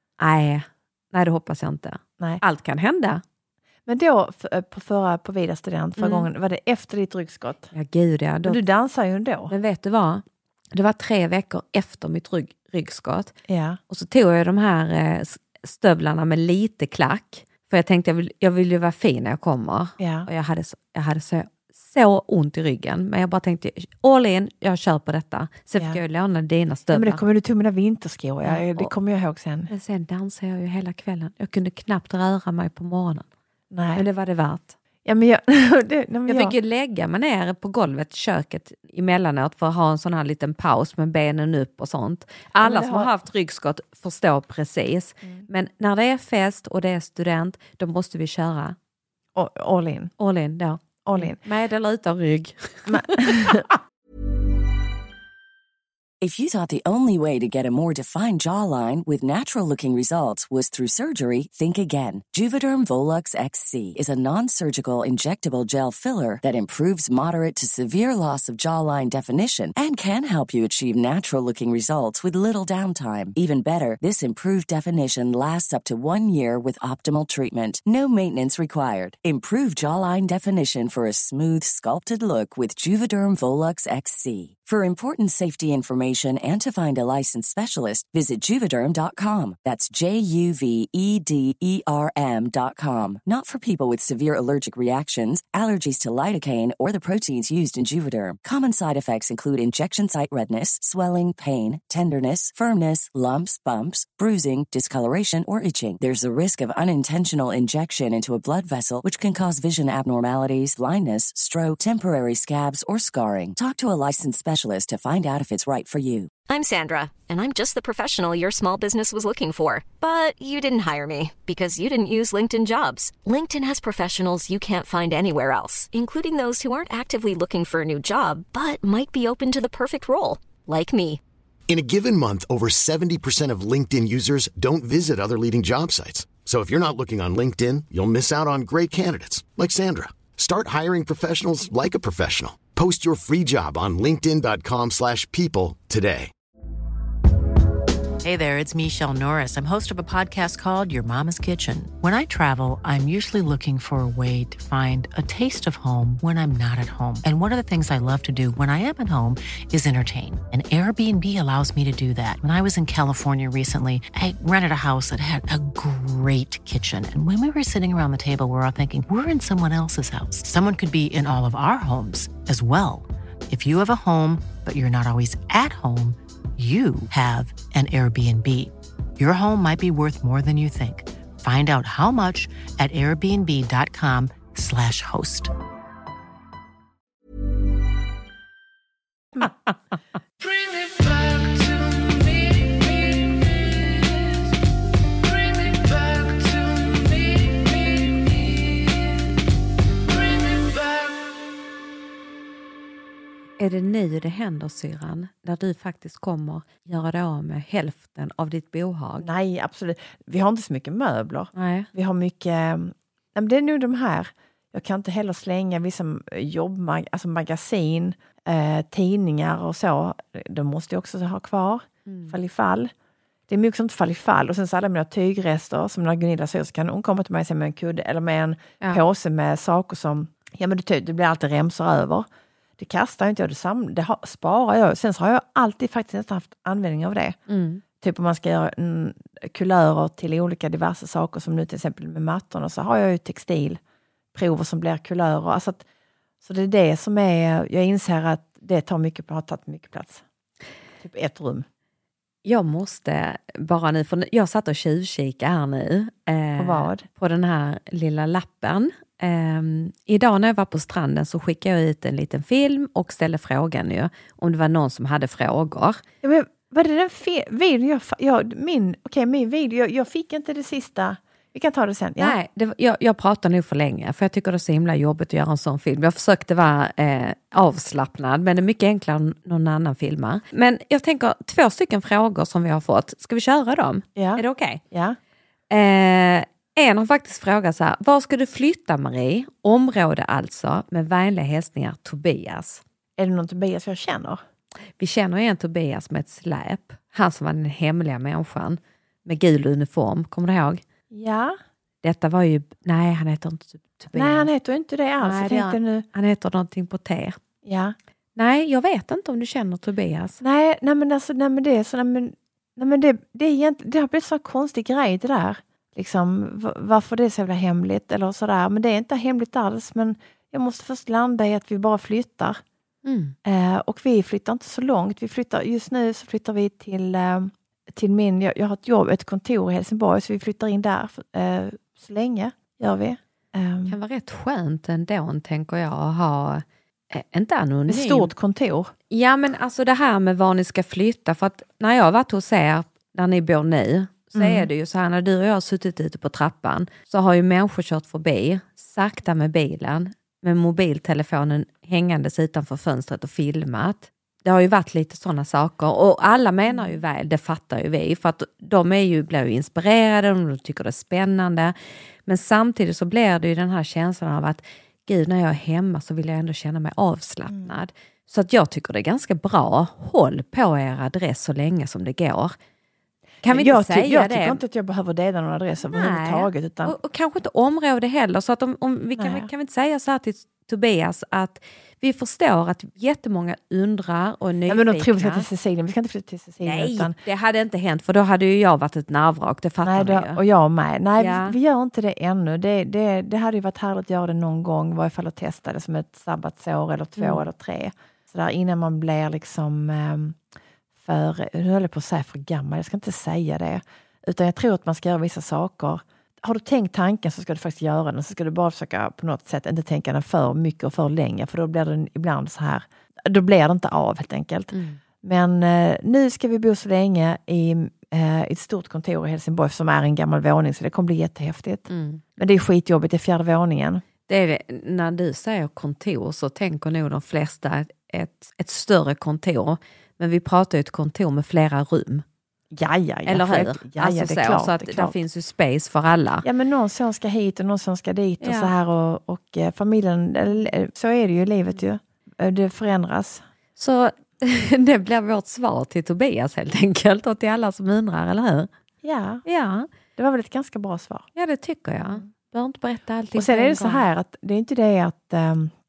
Nej, nej det hoppas jag inte. nej. Allt kan hända. Men då f- på, förra, på Vida student, förra Mm. gången, var det efter ditt ryggskott? Ja, gud ja. Då, Men du dansar ju ändå. Men vet du vad? Det var tre veckor efter mitt rygg, ryggskott. Ja. Och så tog jag de här eh, stövlarna med lite klack. För jag tänkte jag vill, jag vill ju vara fin när jag kommer. Ja. Och jag hade, så, jag hade så, så ont i ryggen. Men jag bara tänkte all in, jag kör på detta. Sen fick Ja. jag ju låna dina Ja, men stövlar. det kommer du tog mina vinterskor, ja, Ja, det kommer jag ihåg sen. Men sen dansade jag ju hela kvällen. Jag kunde knappt röra mig på morgonen. Nej. Men det var det värt. ja, men jag, det, men Jag jag, fick ju lägga mig ner på golvet i köket emellanåt för att ha en sån här liten paus med benen upp och sånt. Alla det som har- haft ryggskott förstår precis. Men när det är fest och det är student, då måste vi köra all, in. all in då. All in. Med eller utan rygg. If you thought the only way to get a more defined jawline with natural looking results was through surgery, think again. Juvederm Volux XC is a non surgical injectable gel filler that improves moderate to severe loss of jawline definition and can help you achieve natural looking results with little downtime. Even better, this improved definition lasts up to one year with optimal treatment. No maintenance required. Improve jawline definition for a smooth, sculpted look with Juvederm Volux XC. For important safety information and to find a licensed specialist, visit juvederm.com. That's J U V E D E R M.com. Not for people with severe allergic reactions, allergies to lidocaine, or the proteins used in Juvederm. Common side effects include injection site redness, swelling, pain, tenderness, firmness, lumps, bumps, bruising, discoloration, or itching. There's a risk of unintentional injection into a blood vessel, which can cause vision abnormalities, blindness, stroke, temporary scabs, or scarring. Talk to a licensed specialist to find out if it's right for you. I'm Sandra, and I'm just the professional your small business was looking for. But you didn't hire me because you didn't use LinkedIn jobs. LinkedIn has professionals you can't find anywhere else, including those who aren't actively looking for a new job but might be open to the perfect role, like me. In a given month, over 70% of LinkedIn users don't visit other leading job sites. So if you're not looking on LinkedIn, you'll miss out on great candidates like Sandra. Start hiring professionals like a professional. Post your free job on linkedin.com/people slash people today. Hey there, it's Michelle Norris. I'm host of a podcast called Your Mama's Kitchen. When I travel, I'm usually looking for a way to find a taste of home when I'm not at home. And one of the things I love to do when I am at home is entertain. And Airbnb allows me to do that. When I was in California recently, I rented a house that had a great kitchen. And when we were sitting around the table, we're all thinking, we're in someone else's house. Someone could be in all of our homes as well. If you have a home, but you're not always at home, you have an Airbnb. Your home might be worth more than you think. Find out how much at airbnb.com/slash host. Är det nu det händer syrran? Där du faktiskt kommer göra dig av med hälften av ditt bohag? Nej, absolut. Vi har inte så mycket möbler. Nej. Vi har mycket... Nej, men det är nog de här. Jag kan inte heller slänga vissa jobbmag, alltså magasin, eh, tidningar och så. De måste jag också ha kvar, fall i fall. Det är mycket sånt fall i fall. Och sen så alla mina tygrester, som när Gunilla säger så kan hon komma till mig med en kudde eller med en Ja. påse med saker som, ja men det, det blir alltid remsor över. Det kastar inte jag, det, sam, det har, sparar jag. Sen så har jag alltid faktiskt nästan haft användning av det. Mm. Typ om man ska göra mm, kulörer till olika diverse saker som nu till exempel med mattorna så har jag ju textilprover som blir kulörer. Alltså att, så det är det som är, jag inser att det tar mycket, har tagit mycket plats. Typ ett rum. Jag måste bara nu, för jag satt och tjuvkikade här nu. eh, På vad? På den här lilla lappen. Ehm, idag när jag var på stranden så skickade jag ut en liten film och ställde frågan ju, om det var någon som hade frågor. Ja, men, var det den fe- videon jag, jag, min, okej, min video, jag, jag fick inte det sista. Vi kan ta det sen. Ja. Nej, det, jag, jag pratar nog för länge för jag tycker det är så himla jobbigt att göra en sån film. Jag försökte vara eh, avslappnad men det är mycket enklare än någon annan filmar. Men jag tänker två stycken frågor som vi har fått. Ska vi köra dem? Ja. Är det okej? Ja. Eh, en har faktiskt frågat så här, var ska du flytta Marie? Område alltså, med vänliga hälsningar Tobias. Är det någon Tobias jag känner? Vi känner igen Tobias med ett släp. Han som var den hemliga människan med gul uniform, kommer du ihåg? Ja. Detta var ju, nej han heter inte Tobias. Nej, han heter inte det alls. Nej, det han. nu, Han heter någonting på T. ja. Nej, jag vet inte om du känner Tobias. Nej, nej men alltså, nej men det är så, nej men, nej men det, det, är egent, det har blivit så konstig grej det där. Liksom, varför det är så jävla hemligt eller sådär. Men det är inte hemligt alls. Men jag måste först landa i att vi bara flyttar. Mm. Eh, och vi flyttar inte så långt. Vi flyttar, just nu så flyttar vi till, eh, till min, jag, jag har ett jobb, ett kontor i Helsingborg, så vi flyttar in där eh, så länge. Gör vi. Det kan vara rätt skönt ändå, tänker jag, att ha, eh, inte anonym. ett stort kontor. Ja, men alltså det här med var ni ska flytta, för att när jag har varit hos er, där ni bor nu, så Mm. är det ju så här när du och jag har suttit ute på trappan, så har ju människor kört förbi, sakta med bilen, med mobiltelefonen hängandes utanför fönstret och filmat. Det har ju varit lite sådana saker och alla menar ju väl, det fattar ju vi, för att de är ju, blir ju inspirerade och de tycker det är spännande. Men samtidigt så blir det ju den här känslan av att gud, när jag är hemma så vill jag ändå känna mig avslappnad. Så att jag tycker det är ganska bra, håll på er adress så länge som det går. Kan vi inte jag, säga jag det? tycker inte att jag behöver dela någon adress överhuvudtaget. Utan, Och, och kanske inte område heller. Så att om, om vi kan, Nej. kan vi inte säga så här till Tobias att vi förstår att jättemånga undrar och är nyfikna. men de tror vi ska till Sicilien. Vi ska inte flytta till Sicilien. Nej, utan, det hade inte hänt för då hade ju jag varit ett nervvrak, det fattar nej, det, ju. och jag med. Nej, Ja. vi, vi gör inte det ännu. Det, det, det hade ju varit härligt att göra det någon gång, i varje fall att testa det som ett sabbatsår eller två Mm. eller tre. Så där, innan man blir liksom ehm, för, nu höll jag på att säga för gammal, jag ska inte säga det. Utan jag tror att man ska göra vissa saker. Har du tänkt tanken så ska du faktiskt göra den. Så ska du bara försöka på något sätt inte tänka den för mycket och för länge. För då blir den ibland så här, då blir det inte av helt enkelt. Mm. Men eh, nu ska vi bo så länge i eh, ett stort kontor i Helsingborg som är en gammal våning, så det kommer bli jättehäftigt. Mm. Men det är skitjobbigt, det är fjärde våningen. Det är det. När du säger kontor så tänker nog de flesta ett, ett, ett större kontor. Men vi pratar ju ett kontor med flera rum. Ja, ja, ja. Eller hur? Ja, alltså det är så, klart. så att det klart. finns ju space för alla. Ja, men någon son ska hit och någon son ska dit och Ja. så här och, och eh, familjen, eller, så är det ju i livet ju. Eh, Det förändras. Så det blir vårt svar till Tobias helt enkelt och till alla som undrar, eller hur? Ja, Ja, det var väl ett ganska bra svar. ja det tycker jag. Behöver inte berätta allting Och sen är det så här att det är inte det att ehm,